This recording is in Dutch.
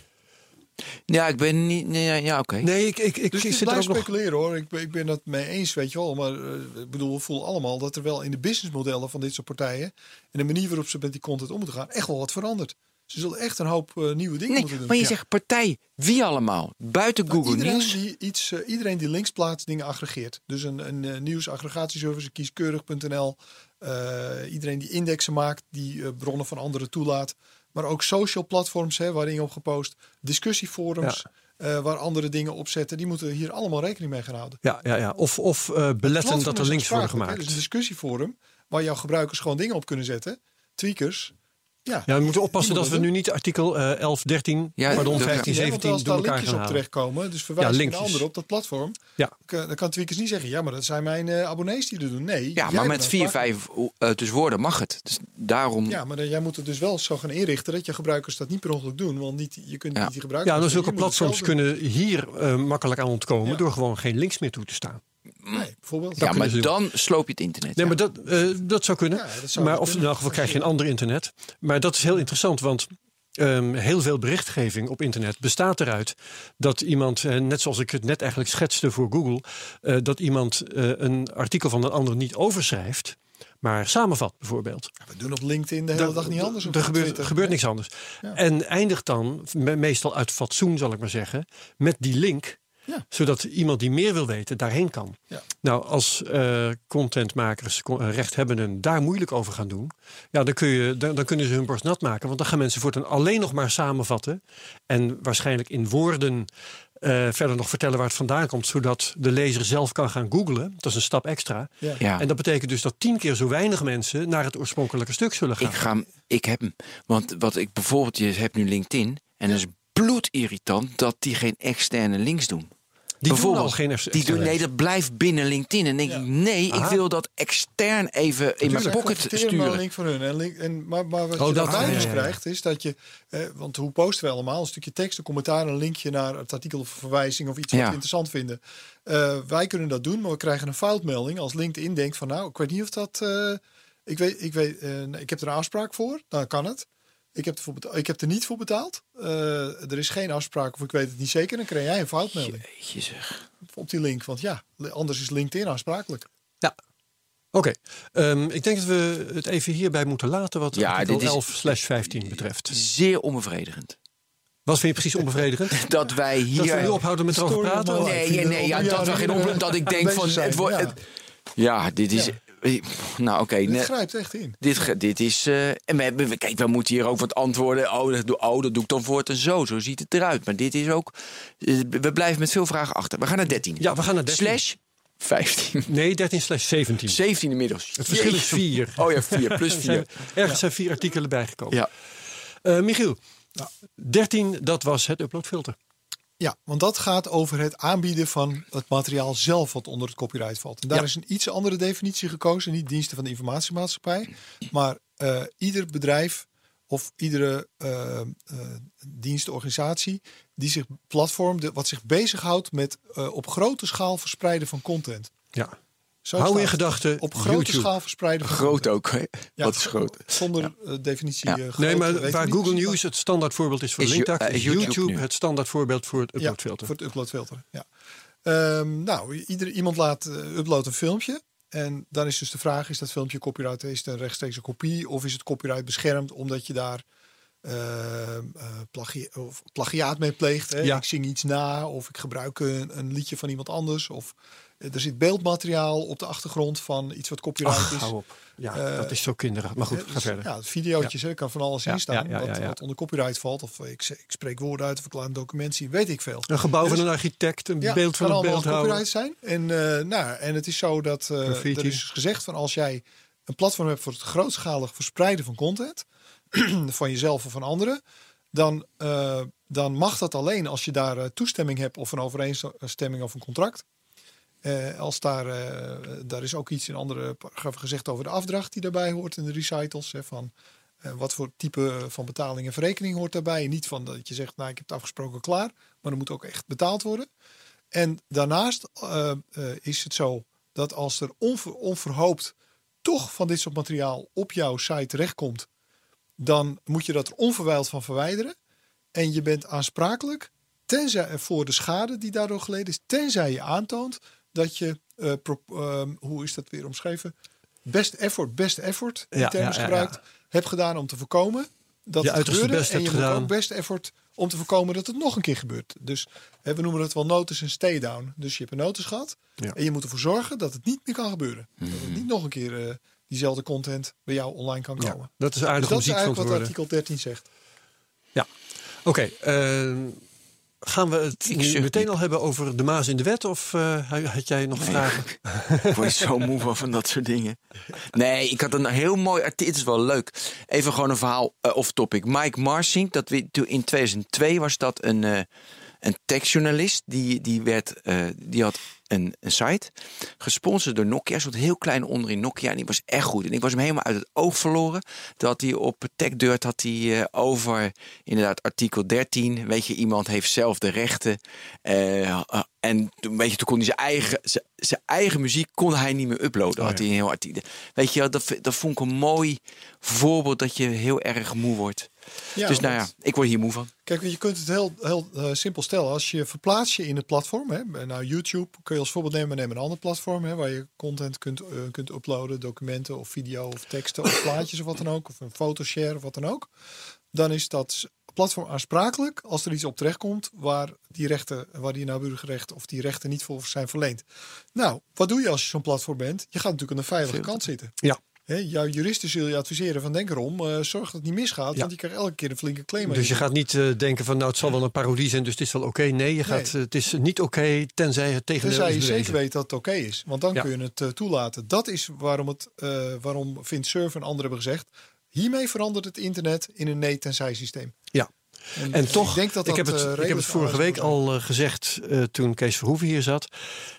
Ja, ik ben niet. Nee, ja, ja oké. Nee, ik, ik, ik, Dus ik zit er blijf ook nog... speculeren hoor. Ik ben, ik ben dat mee eens, weet je wel. Maar eh, ik bedoel, we voelen allemaal dat er wel in de businessmodellen van dit soort partijen... en de manier waarop ze met die content om moeten gaan, echt wel wat verandert. Ze zullen echt een hoop eh, nieuwe dingen Nee, moeten doen. maar je Ja. zegt partij. Wie allemaal? Buiten Google iedereen? Die iets, eh, iedereen die links plaatst, dingen aggregeert. Dus een, een eh, nieuwsaggregatieservice, kieskeurig.nl. eh, iedereen die indexen maakt, die bronnen van anderen toelaat. Maar ook social platforms hè, waar dingen op gepost. Discussieforums eh, waar andere dingen op zetten. Die moeten hier allemaal rekening mee gaan houden. Ja, ja, ja. Of, of eh, beletten dat er is links worden gemaakt. Dus een discussieforum waar jouw gebruikers gewoon dingen op kunnen zetten. Tweakers. Ja, Ja, we moeten oppassen dat we nu niet artikel eh 11, 13, Ja, pardon, dat- 15, Nee, want 17 als door daar elkaar linkjes gaan op terechtkomen, dus verwijs Ja, een ander op dat platform, Ja. dan kan Tweakers niet zeggen, ja, maar dat zijn mijn eh, abonnees die dat doen. Nee. Ja, maar met vier, vijf eh, dus woorden mag het. Dus daarom. Ja, maar dan, jij moet het dus wel zo gaan inrichten dat je gebruikers dat niet per ongeluk doen, want niet, je kunt Ja. niet die gebruikers... Ja, dan zulke platforms kunnen hier eh, makkelijk aan ontkomen Ja. door gewoon geen links meer toe te staan. Nee, bijvoorbeeld. ja, maar dan sloop je het internet. Nee, ja. maar dat, eh, dat zou kunnen. Ja, dat zou maar wel of in elk geval krijg je een ander internet. Maar dat is heel interessant, want ehm, heel veel berichtgeving op internet bestaat eruit dat iemand, eh, net zoals ik het net eigenlijk schetste voor Google, eh, dat iemand eh, een artikel van een ander niet overschrijft, maar samenvat bijvoorbeeld. We doen op LinkedIn de hele Da- dag niet anders. Er gebeurt, gebeurt niks anders. Ja. En eindigt dan, me- meestal uit fatsoen zal ik maar zeggen, met die link. Ja. Zodat iemand die meer wil weten daarheen kan. Ja. Nou, als eh, contentmakers, con- eh, rechthebbenden daar moeilijk over gaan doen. Ja, dan, kun je, dan, dan kunnen ze hun borst nat maken. Want dan gaan mensen voortaan alleen nog maar samenvatten. En waarschijnlijk in woorden eh, verder nog vertellen waar het vandaan komt. Zodat de lezer zelf kan gaan googlen. Dat is een stap extra. Ja. ja. En dat betekent dus dat tien keer zo weinig mensen naar het oorspronkelijke stuk zullen gaan. Ik, ga, ik heb hem. Want wat ik bijvoorbeeld, je hebt nu LinkedIn. En dat is bloedirritant dat die geen externe links doen. die doen bijvoorbeeld, al geen Die doen, nee, dat blijft binnen LinkedIn. En denk Ja. ik, nee, ik wil dat extern even in mijn pocket een sturen. link van hun. En link, en, maar, maar wat Oh, je daarbij dus ja, ja, ja. krijgt, is dat je... Eh, want hoe posten we allemaal? Een stukje tekst, een commentaar, een linkje naar het artikel of verwijzing of iets wat we interessant vinden. Eh, wij kunnen dat doen, maar we krijgen een foutmelding als LinkedIn denkt van... Nou, ik weet niet of dat... eh, ik, weet, ik, weet, eh, nee, ik heb er een afspraak voor, dan kan het. Ik heb, ervoor betaald, ik heb er niet voor betaald. Eh, er is geen afspraak of ik weet het niet zeker. Dan krijg jij een foutmelding Jeetje zeg. op die link. Want ja, anders is LinkedIn aansprakelijk. Oké, ehm, ik denk dat we het even hierbij moeten laten wat Ja, artikel dit is- 11 slash 15 betreft. Zeer onbevredigend. Wat vind je precies onbevredigend? Dat wij hier... Dat we nu ophouden met erover praten? Nee, nee, nee, ja, Ja, dat, we geen onbe- dat ik denk bezig van... zijn, Het wordt, ja. het- ja, dit is... Nou, oké. Het nee. grijpt echt in. Dit, dit is. eh, en we, we- kijk, we moeten hier ook wat antwoorden. Oh dat, doe, oh, dat doe ik dan voort en zo. Zo ziet het eruit. Maar dit is ook. eh, we blijven met veel vragen achter. We gaan naar 13. Ja, we gaan naar 13. Slash 15. Nee, 13 slash 17. 17 inmiddels. Het verschil is Jeetje. 4. Oh ja, 4 plus 4. Ergens zijn vier artikelen bijgekomen. Ja. Eh, Michiel, 13, dat was het uploadfilter. Ja, want dat gaat over het aanbieden van het materiaal zelf wat onder het copyright valt. En daar Ja. is een iets andere definitie gekozen. Niet diensten van de informatiemaatschappij, maar eh, ieder bedrijf of iedere eh eh, dienstorganisatie die zich platform, de- wat zich bezighoudt met op grote schaal verspreiden van content. Ja. Zo Hou in gedachten Op grote YouTube. schaal verspreiden van Groot ook. Hè? Ja, Wat is groot? Zonder eh, definitie. Ja. eh, groot, Nee, maar waar Google News het standaard voorbeeld is voor Is linktax, eh, is YouTube het standaard voorbeeld voor het Ja, uploadfilter. voor het uploadfilter. Ja. Ehm, nou, ieder, iemand laat eh, upload een filmpje. En dan is dus de vraag: is dat filmpje copyright? Is het een rechtstreekse kopie? Of is het copyright beschermd omdat je daar eh, eh, plagia of plagiaat mee pleegt. Hè? Ja. Ik zing iets na of ik gebruik een, een liedje van iemand anders. Of er zit beeldmateriaal op de achtergrond van iets wat copyright Ach, is. hou op. Ja, Eh, dat is zo kinderachtig. Maar goed, ga dus, verder. Ja, videootjes, hè, kan van alles Ja, in staan. ja, ja, wat, ja, ja. wat onder copyright valt. Of ik, ik spreek woorden uit of ik laat een document zien. Weet ik veel. Een gebouw Dus- van een architect, een Ja, beeld van een beeldhouwer. copyright zijn. En, eh, nou, en het is zo dat eh, er is gezegd van als jij een platform hebt voor het grootschalig verspreiden van content, van jezelf of van anderen, dan, dan mag dat alleen als je daar toestemming hebt of een overeenstemming of een contract. Eh, als daar, eh, daar is ook iets in andere paragrafen gezegd over de afdracht die daarbij hoort in de recitals. Hè, van eh, wat voor type van betaling en verrekening hoort daarbij. Niet van dat je zegt, nou ik heb het afgesproken klaar. Maar er moet ook echt betaald worden. En daarnaast is het zo dat als er onver- onverhoopt toch van dit soort materiaal op jouw site terechtkomt, dan moet je dat er onverwijld van verwijderen. En je bent aansprakelijk tenzij, voor de schade die daardoor geleden is, tenzij je aantoont dat je, eh, pro- ehm, hoe is dat weer omschreven? Best effort, best effort, die Ja, term ja, is ja, gebruikt, ja. hebt gedaan om te voorkomen dat Je het gebeurde. best en je moet ook best effort om te voorkomen dat het nog een keer gebeurt. Dus hè, we noemen het wel notice en stay down. Dus je hebt een notice gehad en je moet ervoor zorgen dat het niet meer kan gebeuren. Dat het niet nog een keer eh, diezelfde content bij jou online kan komen. dat is Dus aardig dat om is eigenlijk wat worden. artikel 13 zegt. Ja, oké. eh, gaan we het nu meteen al hebben over de Maas in de wet? Of eh, had jij nog vragen? Ik word zo moe van, van dat soort dingen. Nee, ik had een heel mooi artikel. Het is wel leuk. Even gewoon een verhaal eh, off topic. Mike Marsink, dat we, in 2002 was dat een, eh, een techjournalist. Die, die, werd, die had een, een site gesponsord door Nokia. Zo'n heel klein onderin Nokia. En die was echt goed. En ik was hem helemaal uit het oog verloren. Had hij op TechDirt had hij eh, over inderdaad artikel 13. Weet je, iemand heeft zelf de rechten. eh, en toen, weet je, toen kon hij zijn eigen, zijn eigen muziek kon hij niet meer uploaden. had hij heel artikel. Weet je, dat, dat vond ik een mooi voorbeeld dat je heel erg moe wordt. Ja, dus nou ja, ik word hier moe van. Kijk, je kunt het heel, heel eh, simpel stellen. Als je verplaatst je in het platform, hè, nou YouTube kun je als voorbeeld nemen, neem een ander platform hè, waar je content kunt, eh, kunt uploaden, documenten of video of teksten of plaatjes of wat dan ook, of een fotoshare of wat dan ook. Dan is dat platform aansprakelijk als er iets op terechtkomt waar die rechten, waar die naburige rechten of die rechten niet voor zijn verleend. Nou, wat doe je als je zo'n platform bent? Je gaat natuurlijk aan de veilige kant zitten. Ja. Jouw juristen zullen je adviseren van denk erom, eh, zorg dat het niet misgaat, Ja. want je krijgt elke keer een flinke claim. Dus je gaat niet eh, denken van nou het zal wel een parodie zijn, dus het is wel oké. Nee, je gaat, het is niet oké tenzij het tegendeel Tenzij je bewezen. zeker weet dat het oké is. Want dan Ja. kun je het eh, toelaten. Dat is waarom, het, waarom Vint Cerf en anderen hebben gezegd... hiermee verandert het internet in een nee-tenzij systeem. Ja. En, En toch, ik, denk dat ik, heb het, eh, ik heb het vorige week al eh, gezegd eh, toen Kees Verhoeven hier zat.